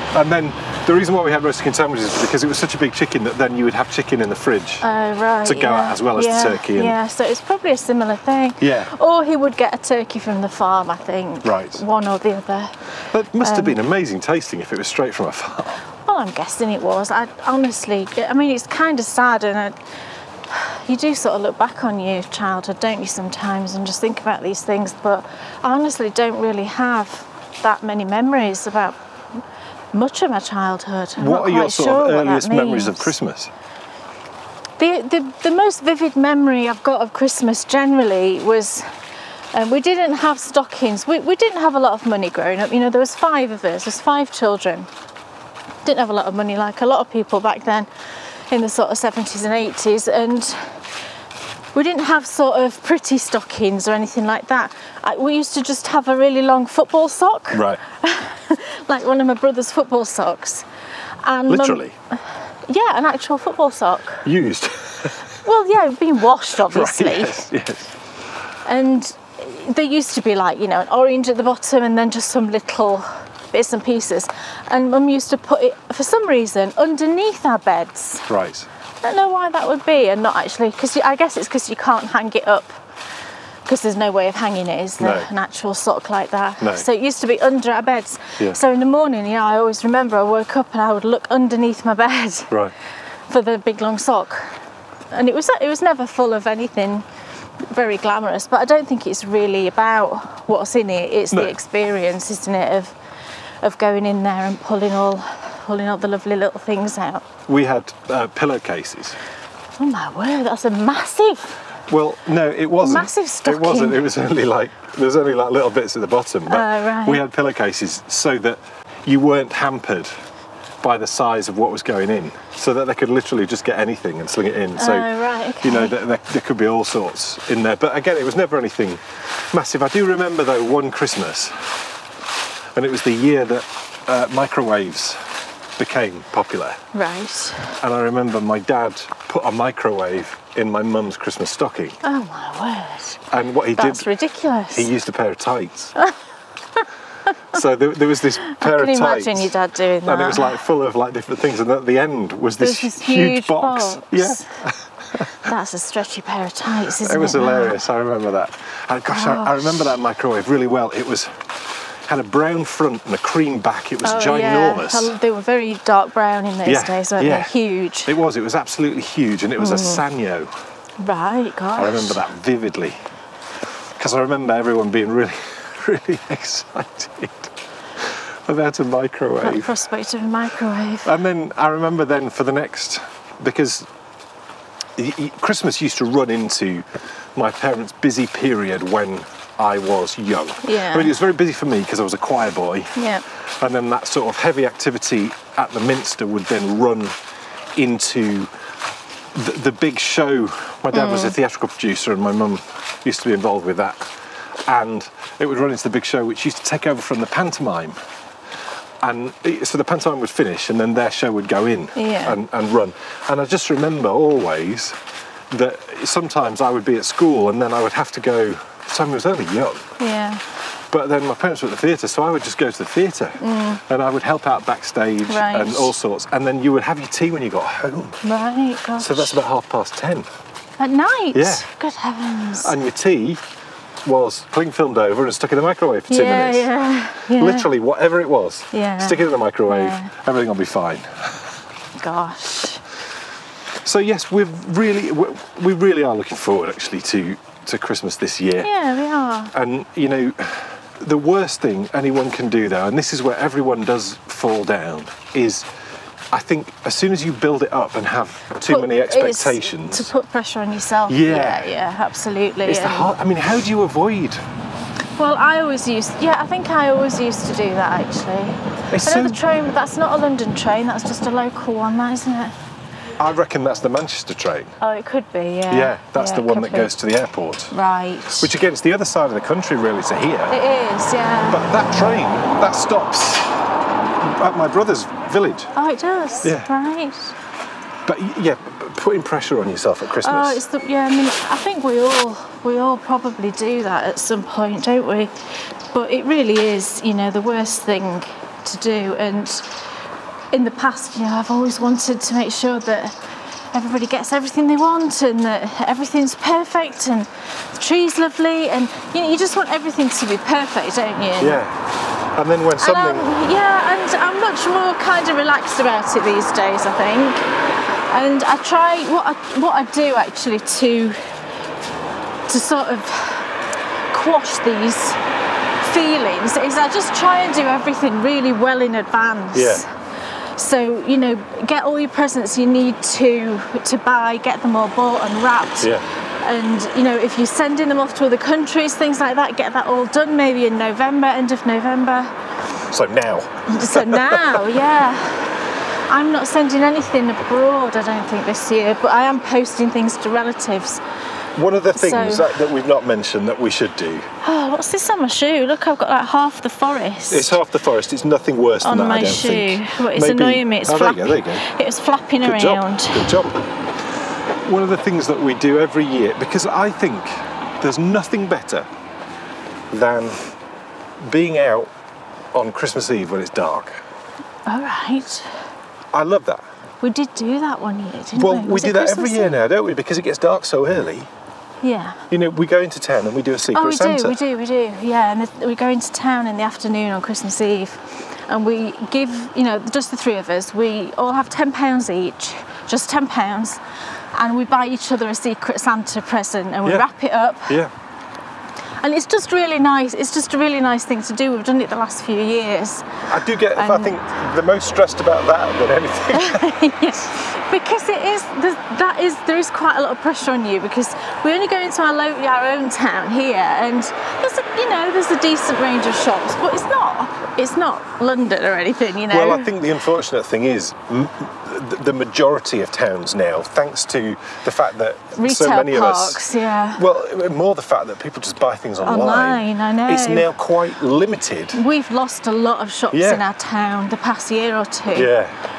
and then the reason why we had roast chicken sandwiches is because it was such a big chicken that then you would have chicken in the fridge. Oh, right. to go yeah. at as well as the yeah, turkey and- Yeah, so it's probably a similar thing. Yeah. Or he would get a turkey from the farm, I think. Right. One or the other. that must um, have been amazing tasting if it was straight from a farm. Well, I'm guessing it was. I honestly, I mean, it's kind of sad, and I, you do sort of look back on your childhood, don't you, sometimes, and just think about these things. But I honestly don't really have that many memories about much of my childhood. I'm what not are your quite sort sure of what that earliest memories of means. Christmas? The, the, the most vivid memory I've got of Christmas generally was um, we didn't have stockings. We, we didn't have a lot of money growing up. You know, there was five of us, there's five children. Didn't have a lot of money like a lot of people back then in the sort of 70s and 80s. And we didn't have sort of pretty stockings or anything like that. I, we used to just have a really long football sock, Right, like one of my brother's football socks. And mum- literally yeah, an actual football sock. used. Well, yeah, being washed, obviously. right, yes, yes. And there used to be like, you know, an orange at the bottom and then just some little bits and pieces. And mum used to put it, for some reason, underneath our beds. Right. I don't know why that would be, and not actually, because I guess it's because you can't hang it up. Because there's no way of hanging it, is there? No. An actual sock like that. No. So it used to be under our beds. Yeah. So in the morning, you know, I always remember I woke up and I would look underneath my bed Right. for the big long sock, and it was it was never full of anything very glamorous. But I don't think it's really about what's in it. It's No. the experience, isn't it, of of going in there and pulling all pulling all the lovely little things out. We had uh, pillowcases. Oh my word, that's a massive. Well, no, it wasn't. Massive It wasn't. stocking. It was only like there's only like little bits at the bottom. But Oh, right. we had pillowcases so that you weren't hampered by the size of what was going in, so that they could literally just get anything and sling it in. So Oh, right, you know okay. there, there, there could be all sorts in there. But again, it was never anything massive. I do remember though one Christmas, and it was the year that uh, microwaves became popular. Right. And I remember my dad put a microwave in my mum's Christmas stocking. Oh my word. And what he That's did, ridiculous. he used a pair of tights. so there, there was this I pair can of tights. imagine your dad doing that. and it was like full of like different things, and at the end was There this, was this huge, box. Yeah, That's a stretchy pair of tights, isn't it? it was now? hilarious. I remember that. And gosh, I, I remember that microwave really well. It was had a brown front and a cream back. It was Oh, yeah. ginormous. Hell, They were very dark brown in those Yeah, days, weren't yeah. they? Huge. It was. It was absolutely huge, and it was a Sanyo. Right, Oh. gosh. I remember that vividly because I remember everyone being really, really excited about a That microwave. prospect of a microwave. And then I remember then for the next because y- y- Christmas used to run into my parents' busy period when I was young. Yeah. I mean, it was very busy for me because I was a choir boy. yeah. And then that sort of heavy activity at the Minster would then run into the, the big show. My dad was a theatrical producer, and my mum used to be involved with that. And it would run into the big show, which used to take over from the pantomime. And it- so the pantomime would finish, and then their show would go in Yeah. and, and run. And I just remember always that sometimes I would be at school, and then I would have to go. Simon was only young, Yeah. but then my parents were at the theatre, so I would just go to the theatre, and I would help out backstage Mm. Right. and all sorts. And then you would have your tea when you got home. Right. Gosh. So that's about half past ten. at night. Yeah. Good heavens. And your tea was cling filmed over and stuck in the microwave for two yeah, minutes. yeah. Yeah. Literally, whatever it was, Yeah. stick it in the microwave, Yeah. everything will be fine. Gosh. So yes, we're really we we really are looking forward actually to to Christmas this year. Yeah, we are. And you know, the worst thing anyone can do though, and this is where everyone does fall down, is I think as soon as you build it up and have too Put- many it's expectations, To put pressure on yourself. Yeah, Yeah. yeah, absolutely. it's the And- hard. I mean, how do you avoid? Well, I always used. Yeah, I think I always used to do that actually. It's Another so- train, but that's not a London train. That's just a local one, that isn't it? I reckon that's the Manchester train. Oh, it could be. Yeah. Yeah, that's Yeah, the it one could that be. goes to the airport. Right. Which again, it's the other side of the country really to here. it is. Yeah. But that train, that stops at my brother's village. oh, it does. Yeah. Right. But y- yeah, b- putting pressure on yourself at Christmas. Oh, it's the yeah. I mean, I think we all we all probably do that at some point, don't we? But it really is, you know, the worst thing to do. And in the past, you know, I've always wanted to make sure that everybody gets everything they want and that everything's perfect and the tree's lovely and you know, you just want everything to be perfect, don't you? yeah. And then when something. And um, yeah, and I'm much more kind of relaxed about it these days, I think. And I try what I what I do actually to to sort of quash these feelings is I just try and do everything really well in advance. Yeah. So you know, get all your presents you need to to buy, get them all bought and wrapped. Yeah. And you know, if you're sending them off to other countries, things like that, get that all done maybe in November, end of November. So now. So now, yeah. I'm not sending anything abroad, I don't think, this year, but I am posting things to relatives. One of the things So- that, that we've not mentioned that we should do. Oh, what's this on my shoe? Look, I've got like half the forest. It's half the forest, it's nothing worse on than that, I my don't shoe. think. Well, it's Maybe- annoying me. It's oh, there you flapping. go, there you go. It was flapping Good around. job. Good job. One of the things that we do every year, because I think there's nothing better than being out on Christmas Eve when it's dark. All right. I love that. We did do that one year, didn't Well, we? we Mm, Was do it that every Christmas year Eve? now, don't we? Because it gets dark so early. Yeah. You know, we go into town and we do a secret Oh, we Santa. do, we do, we do. Yeah, and the, we go into town in the afternoon on Christmas Eve, and we give, you know, just the three of us. We all have ten pounds each, just ten pounds, and we buy each other a secret Santa present, and we Yeah. wrap it up. Yeah. And it's just really nice. It's just a really nice thing to do. We've done it the last few years. I do get, I And- think, the most stressed about that than anything. Because it is there's- that is there is quite a lot of pressure on you because we only go into our local, our own town here, and there's a, you know there's a decent range of shops, but it's not it's not London or anything, you know. well, I think the unfortunate thing is m- th- the majority of towns now, thanks to the fact that so retail many parks, of us. yeah. Well, more the fact that people just buy things online. Online, I It's know. now quite limited. We've lost a lot of shops Yeah. in our town the past year or two. Yeah.